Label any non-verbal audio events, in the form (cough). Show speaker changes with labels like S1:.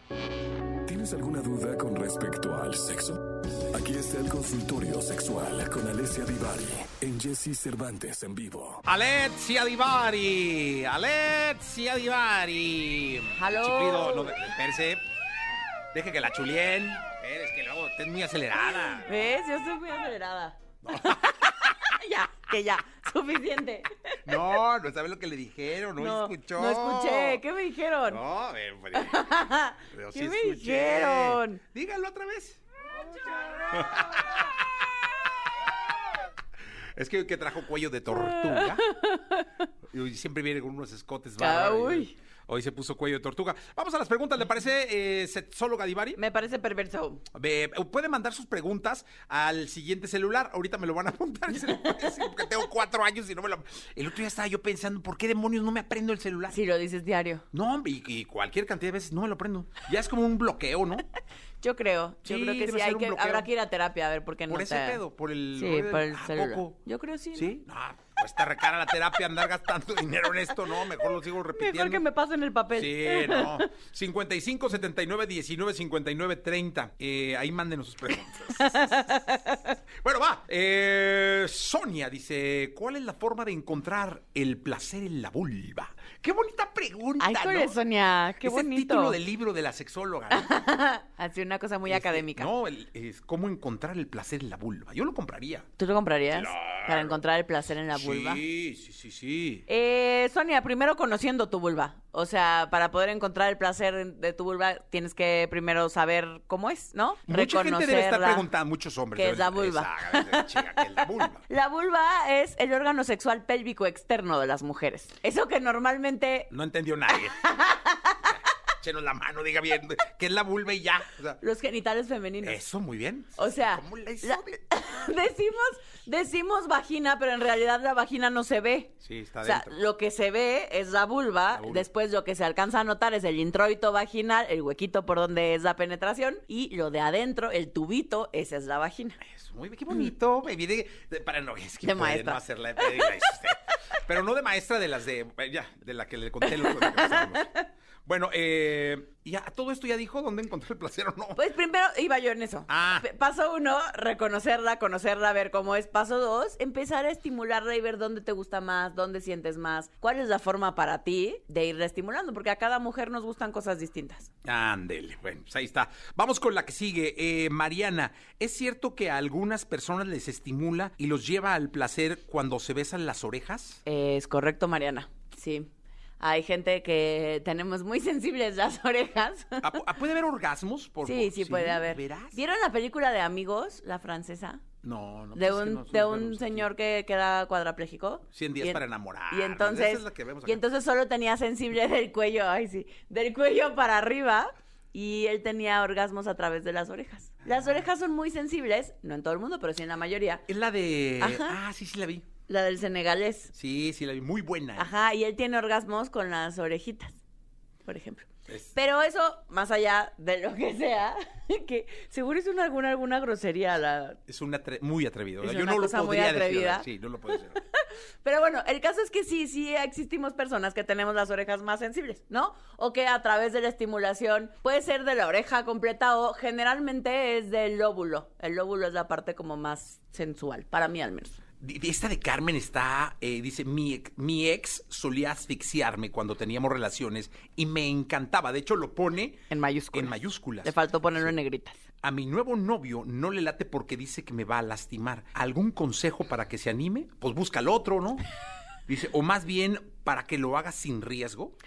S1: ¿Tienes alguna duda con respecto al sexo? Aquí está el consultorio sexual con Alessia Divari en Jesse Cervantes en vivo.
S2: Alexia Divari, Alexia Divari.
S3: Aló.
S2: Chiflido, no, espérese. Deje que la chulien. Es que luego estés muy acelerada.
S3: ¿Ves? Yo estoy muy acelerada. (laughs) ya, que ya, suficiente.
S2: No, no sabes lo que le dijeron, no, escuchó.
S3: No escuché. ¿Qué me dijeron?
S2: No, eh, hombre,
S3: (laughs)
S2: pero
S3: ¿Qué
S2: sí
S3: me
S2: escuché. (laughs)
S3: dijeron?
S2: Dígalo otra vez. es que, que trajo cuello de
S3: (laughs)
S2: tortuga. Y hoy siempre viene con unos escotes bárbaros.
S3: Ah, uy.
S2: Hoy se puso cuello de tortuga. Vamos a las preguntas, ¿le parece, eh, sexóloga Divari?
S3: Me parece perverso.
S2: Ve- Puede mandar sus preguntas al siguiente celular. Ahorita me lo van a apuntar. (laughs) y se lo voy a decir, porque tengo cuatro años y no me lo. El otro día estaba yo pensando, ¿por qué demonios no me aprendo el celular?
S3: Si lo dices diario.
S2: No, hombre, y, y cualquier cantidad de veces no me lo aprendo. Ya es como un bloqueo,
S3: (laughs)
S2: ¿no?
S3: Yo creo, yo
S2: Sí,
S3: creo que
S2: debe
S3: sí hay
S2: ser un
S3: que,
S2: bloqueo.
S3: habrá que ir a terapia a ver por qué no
S2: por ese
S3: te-
S2: pedo, por el.
S3: Sí, por el
S2: ¿A
S3: celular.
S2: poco?
S3: Yo creo sí, ¿no?
S2: Sí. No, cuesta recara la terapia andar gastando (laughs) dinero en esto, ¿no? Mejor lo sigo repitiendo.
S3: Mejor que me pasen el papel.
S2: Sí,
S3: (laughs)
S2: no. 55 79 19 59 30. Eh, ahí mándenos sus
S3: (laughs)
S2: preguntas. bueno, va. Eh, Sonia dice: ¿Cuál es la forma de encontrar el placer en la vulva? Qué bonita pregunta.
S3: Ay,
S2: Ah, ¿no?
S3: con Sonia, qué
S2: es el
S3: bonito.
S2: título del libro de la sexóloga. ¿no?
S3: Así una cosa (laughs) muy
S2: Este,
S3: académica.
S2: No, el- es cómo encontrar el placer en la vulva. Yo lo compraría.
S3: ¿Tú lo comprarías
S2: Claro.
S3: para encontrar el placer en la vulva?
S2: Sí, sí, sí, sí.
S3: Eh, Sonia, primero conociendo tu vulva. O sea, para poder encontrar el placer de tu vulva, tienes que primero saber cómo es, ¿no?
S2: Mucha gente debe estar preguntando, muchos hombres.
S3: ¿Qué es la
S2: deben-
S3: vulva?
S2: Esa, chica, ¿qué es
S3: (laughs)
S2: la vulva?
S3: La vulva es el órgano sexual pélvico externo de las mujeres. Eso que normalmente
S2: No entendió
S3: (laughs)
S2: nadie. Chenos la mano, diga bien. ¿Qué es la vulva y ya? O sea,
S3: los genitales femeninos.
S2: eso, muy bien.
S3: O sea,
S2: ¿Cómo la hizo?
S3: la- (laughs) decimos, decimos vagina, pero en realidad la vagina no se ve.
S2: Sí, está
S3: O sea,
S2: adentro.
S3: lo que se ve es la vulva,
S2: La vulva.
S3: después lo que se alcanza a notar es el introito vaginal, el huequito por donde es la penetración, y lo de adentro, el tubito, esa es la vagina.
S2: Eso, muy bien, qué bonito. Me viene de- para no, es que
S3: Mm. De
S2: puede
S3: maestra.
S2: no hacerla de- de- de- usted. Pero no de maestra de las de, ya, de la que le conté el otro día que
S3: (laughs)
S2: estábamos. Bueno, eh, ¿y a todo esto ya dijo dónde encontrar el placer o no?
S3: Pues primero iba yo en eso.
S2: Ah.
S3: P- Paso uno, reconocerla, conocerla, ver cómo es. Paso dos, empezar a estimularla y ver dónde te gusta más, dónde sientes más, cuál es la forma para ti de irla estimulando, porque a cada mujer nos gustan cosas distintas.
S2: Ándele, bueno, pues ahí está. Vamos con la que sigue. Eh, Mariana, ¿es cierto que a algunas personas les estimula y los lleva al placer cuando se besan las orejas?
S3: Es correcto, Mariana. Sí. Hay gente que tenemos muy (laughs) sensibles las orejas.
S2: ¿A- a- ¿Puede haber orgasmos? Por,
S3: Sí, sí, puede haber.
S2: ¿Verás?
S3: ¿Vieron la película de Amigos, la francesa?
S2: No, no.
S3: De
S2: pues es que
S3: un,
S2: no son
S3: de un
S2: verlos.
S3: señor que queda cuadrapléjico.
S2: Cien días para enamorar.
S3: Y entonces,
S2: Esa es la que vemos
S3: y
S2: acá.
S3: entonces solo tenía sensible (laughs) del cuello, ay sí, del cuello para arriba. Y él tenía orgasmos a través de las orejas.
S2: Ah.
S3: Las orejas son muy sensibles, no en todo el mundo, pero sí en la mayoría.
S2: Es la de...
S3: Ajá.
S2: Ah, sí, sí la vi.
S3: La del senegalés.
S2: Sí, sí la vi. Muy buena. ¿eh?
S3: Ajá, y él tiene orgasmos con las orejitas, por ejemplo.
S2: Es-
S3: Pero eso, más allá de lo que sea, (laughs) que seguro es una, alguna, alguna grosería la,
S2: Es una atre- muy atrevido.
S3: Es
S2: Yo
S3: una
S2: no lo
S3: cosa muy
S2: podría decir.
S3: atrevida.
S2: ¿verdad? Sí, no lo puedo decir.
S3: Pero bueno, el caso es que sí, sí existimos personas que tenemos las orejas más sensibles, ¿no? O que a través de la estimulación puede ser de la oreja completa o generalmente es del lóbulo. El lóbulo es la parte como más sensual, para mí al menos.
S2: Di- di- Esta de Carmen está, eh, dice, mi, ex- mi ex solía asfixiarme cuando teníamos relaciones y me encantaba. De hecho, lo pone
S3: En mayúsculas.
S2: en mayúsculas.
S3: Le faltó ponerlo en negritas.
S2: A mi nuevo novio no le late porque dice que me va a lastimar. ¿Algún consejo para que se anime? Pues busca al otro,
S3: (laughs)
S2: ¿no? Dice, o más bien para que lo haga sin riesgo.